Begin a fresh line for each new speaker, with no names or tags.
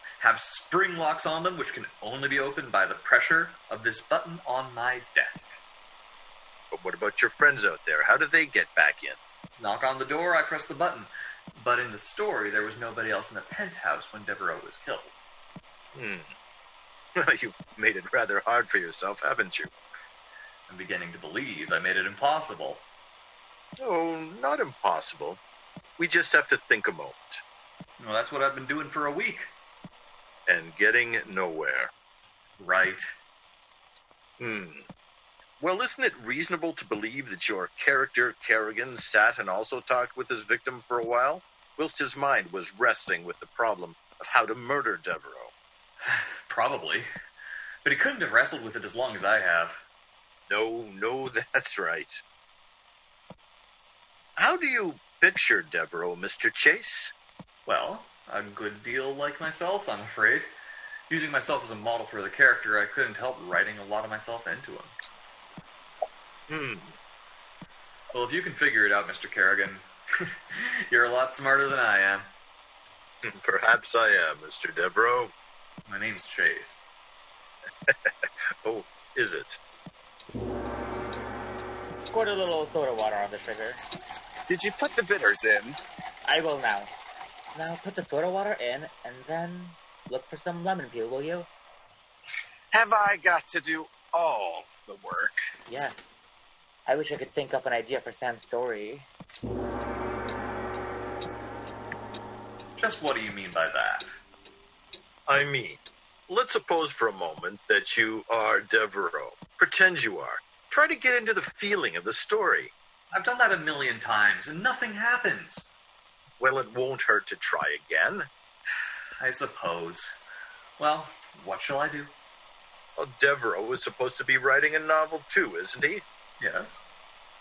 have spring locks on them, which can only be opened by the pressure of this button on my desk.
But what about your friends out there? How did they get back in?
Knock on the door, I press the button. But in the story, there was nobody else in the penthouse when Devereaux was killed.
Hmm. You've made it rather hard for yourself, haven't you?
I'm beginning to believe I made it impossible.
Oh, not impossible. We just have to think a moment.
Well, that's what I've been doing for a week.
And getting nowhere.
Right.
Hmm. Well, isn't it reasonable to believe that your character, Kerrigan, sat and also talked with his victim for a while, whilst his mind was wrestling with the problem of how to murder Devereaux?
Probably. But he couldn't have wrestled with it as long as I have.
No, no, that's right. How do you picture Devereaux, Mr. Chase?
Well, a good deal like myself, I'm afraid. Using myself as a model for the character, I couldn't help writing a lot of myself into him.
Hmm.
Well, if you can figure it out, Mr. Kerrigan, you're a lot smarter than I am.
Hmm, Perhaps I am, Mr. Devereaux.
My name's Chase.
Oh, is it?
Squirt a little soda water on the trigger.
Did you put the bitters in?
I will now. Now put the soda water in, and then look for some lemon peel, will you?
Have I got to do all the work?
Yes. I wish I could think up an idea for Sam's story.
Just what do you mean by that?
I mean, let's suppose for a moment that you are Devereaux. Pretend you are. Try to get into the feeling of the story.
I've done that a million times, and nothing happens.
Well, it won't hurt to try again.
I suppose. Well, what shall I do?
Well, Oh, Devereaux was supposed to be writing a novel too, isn't he?
Yes.